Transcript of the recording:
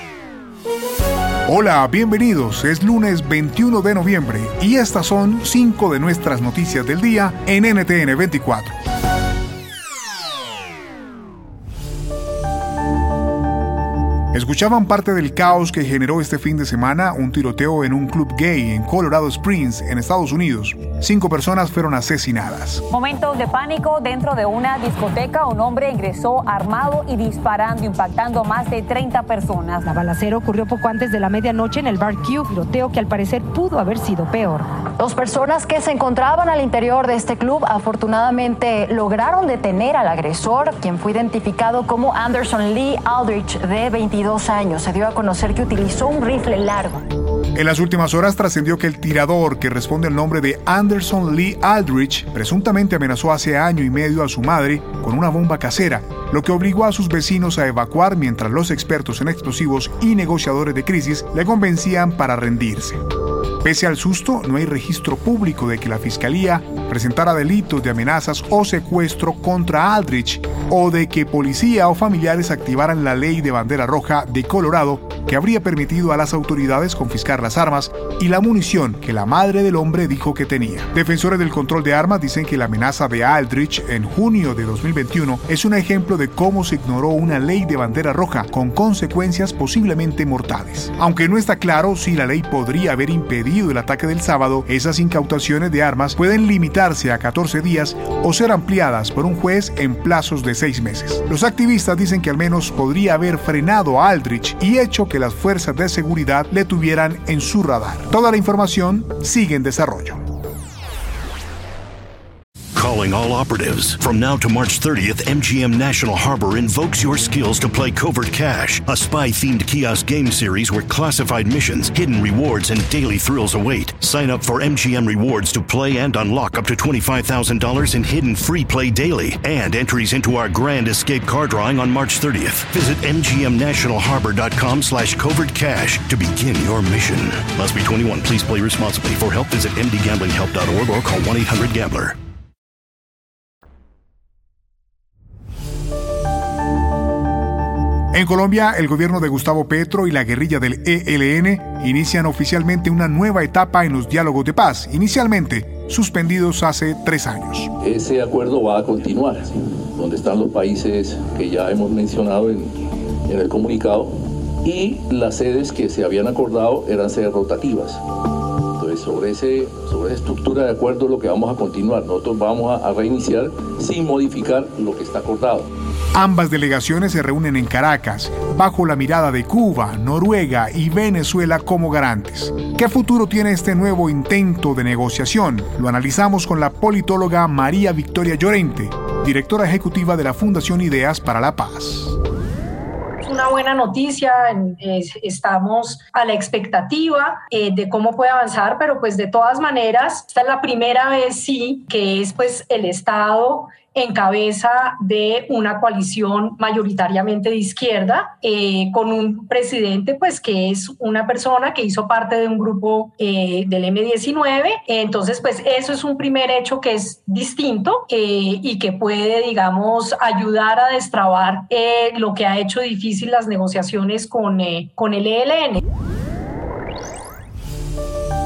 Hola, bienvenidos. Es lunes 21 de noviembre y estas son cinco de nuestras noticias del día en NTN 24. Escuchaban parte del caos que generó este fin de semana un tiroteo en un club gay en Colorado Springs, en Estados Unidos. Cinco personas fueron asesinadas. Momentos de pánico dentro de una discoteca. Un hombre ingresó armado y disparando, impactando a más de 30 personas. La balacera ocurrió poco antes de la medianoche en el Bar Q, tiroteo que al parecer pudo haber sido peor. Dos personas que se encontraban al interior de este club afortunadamente lograron detener al agresor, quien fue identificado como Anderson Lee Aldrich, de 22 dos años se dio a conocer que utilizó un rifle largo. En las últimas horas trascendió que el tirador, que responde al nombre de Anderson Lee Aldrich, presuntamente amenazó hace año y medio a su madre con una bomba casera, lo que obligó a sus vecinos a evacuar mientras los expertos en explosivos y negociadores de crisis le convencían para rendirse. Pese al susto, no hay registro público de que la Fiscalía presentara delitos de amenazas o secuestro contra Aldrich o de que policía o familiares activaran la ley de bandera roja de Colorado que habría permitido a las autoridades confiscar las armas y la munición que la madre del hombre dijo que tenía. Defensores del control de armas dicen que la amenaza de Aldrich en junio de 2021 es un ejemplo de cómo se ignoró una ley de bandera roja con consecuencias posiblemente mortales. Aunque no está claro si la ley podría haber impedido el ataque del sábado, esas incautaciones de armas pueden limitarse a 14 días o ser ampliadas por un juez en plazos de seis meses. Los activistas dicen que al menos podría haber frenado a Aldrich y hecho que las fuerzas de seguridad le tuvieran en su radar. Toda la información sigue en desarrollo. All operatives. From now to March 30th, MGM National Harbor invokes your skills to play Covert Cash, a spy themed kiosk game series where classified missions, hidden rewards, and daily thrills await. Sign up for MGM Rewards to play and unlock up to $25,000 in hidden free play daily and entries into our Grand Escape car drawing on March 30th. Visit MGMNationalHarbor.com slash covert cash to begin your mission. Must be 21. Please play responsibly. For help, visit mdgamblinghelp.org or call 1 En Colombia, el gobierno de Gustavo Petro y la guerrilla del ELN inician oficialmente una nueva etapa en los diálogos de paz, inicialmente suspendidos hace tres años. Ese acuerdo va a continuar, donde están los países que ya hemos mencionado en, el comunicado, y las sedes que se habían acordado eran sedes rotativas ese, sobre esa estructura de acuerdo lo que vamos a continuar. Nosotros vamos a, a reiniciar sin modificar lo que está acordado. Ambas delegaciones se reúnen en Caracas, bajo la mirada de Cuba, Noruega y Venezuela como garantes. ¿Qué futuro tiene este nuevo intento de negociación? Lo analizamos con la politóloga María Victoria Llorente, directora ejecutiva de la Fundación Ideas para la Paz una buena noticia, estamos a la expectativa eh, de cómo puede avanzar, pero pues de todas maneras, esta es la primera vez sí que es pues el Estado en cabeza de una coalición mayoritariamente de izquierda, eh, con un presidente pues que es una persona que hizo parte de un grupo eh, del M19. Entonces pues eso es un primer hecho que es distinto eh, y que puede digamos ayudar a destrabar lo que ha hecho difícil las negociaciones con, con el ELN.